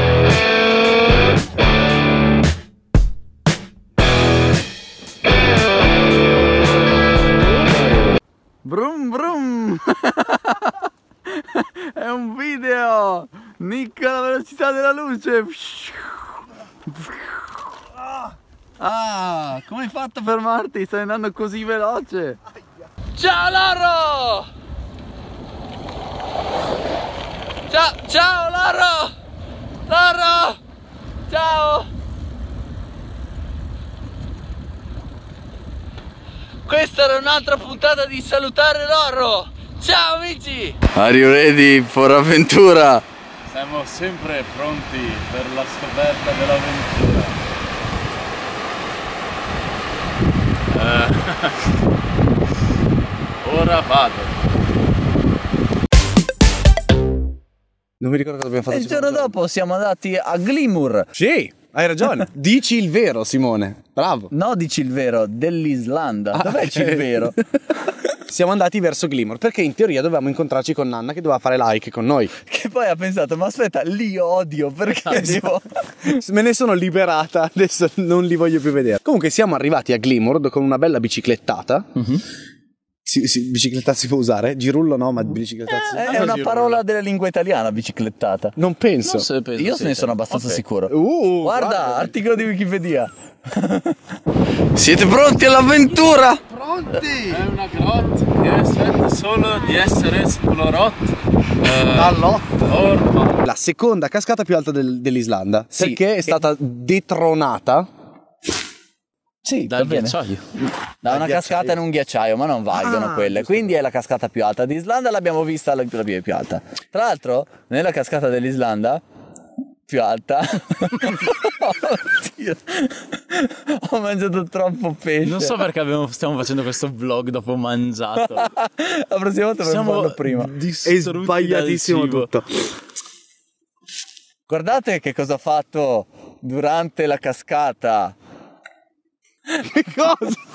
Brum brum! È un video! Nicca la velocità della luce! Ah, come hai fatto a fermarti? Stai andando così veloce! Ciao Loro! Ciao, ciao Loro! Loro! Ciao! Questa era un'altra puntata di Salutare Loro! Ciao amici! Are you ready for avventura? Siamo sempre pronti per la scoperta dell'avventura. Eh, Ora vado. Non mi ricordo cosa abbiamo fatto. E il giorno dopo siamo andati a Glimur. Sì, hai ragione. Dici il vero, Simone. Bravo. No, dici il vero, dell'Islanda. Dov'è il vero? Siamo andati verso Glimmer perché in teoria dovevamo incontrarci con Nanna che doveva fare like con noi. che poi ha pensato, ma aspetta, li odio perché devo... Me ne sono liberata, adesso non li voglio più vedere. Comunque siamo arrivati a Glimmer con una bella biciclettata. Si, si- bicicletta si può usare? Girullo no, ma bicicletta sì. È una parola della lingua italiana, biciclettata. Non penso. Non so, penso Io ne sono te. abbastanza Ok. sicuro. Uh, Guarda, articolo di Wikipedia. Siete pronti all'avventura? È una grotta che aspetta solo di essere esplorata. Eh. La seconda cascata più alta del- dell'Islanda. Sì. Perché è stata detronata. Sì, Dal ghiacciaio. Da una cascata in un ghiacciaio, ma non valgono Ah, quelle. Quindi è la cascata più alta d'Islanda, l'abbiamo vista la, la più alta. Tra l'altro, nella cascata dell'Islanda più alta. Oddio. Ho mangiato troppo pesce. Non so perché abbiamo- stiamo facendo questo vlog dopo mangiato. La prossima volta Siamo farlo prima. È sbagliatissimo tutto. Guardate che cosa ha fatto durante la cascata. Che cosa?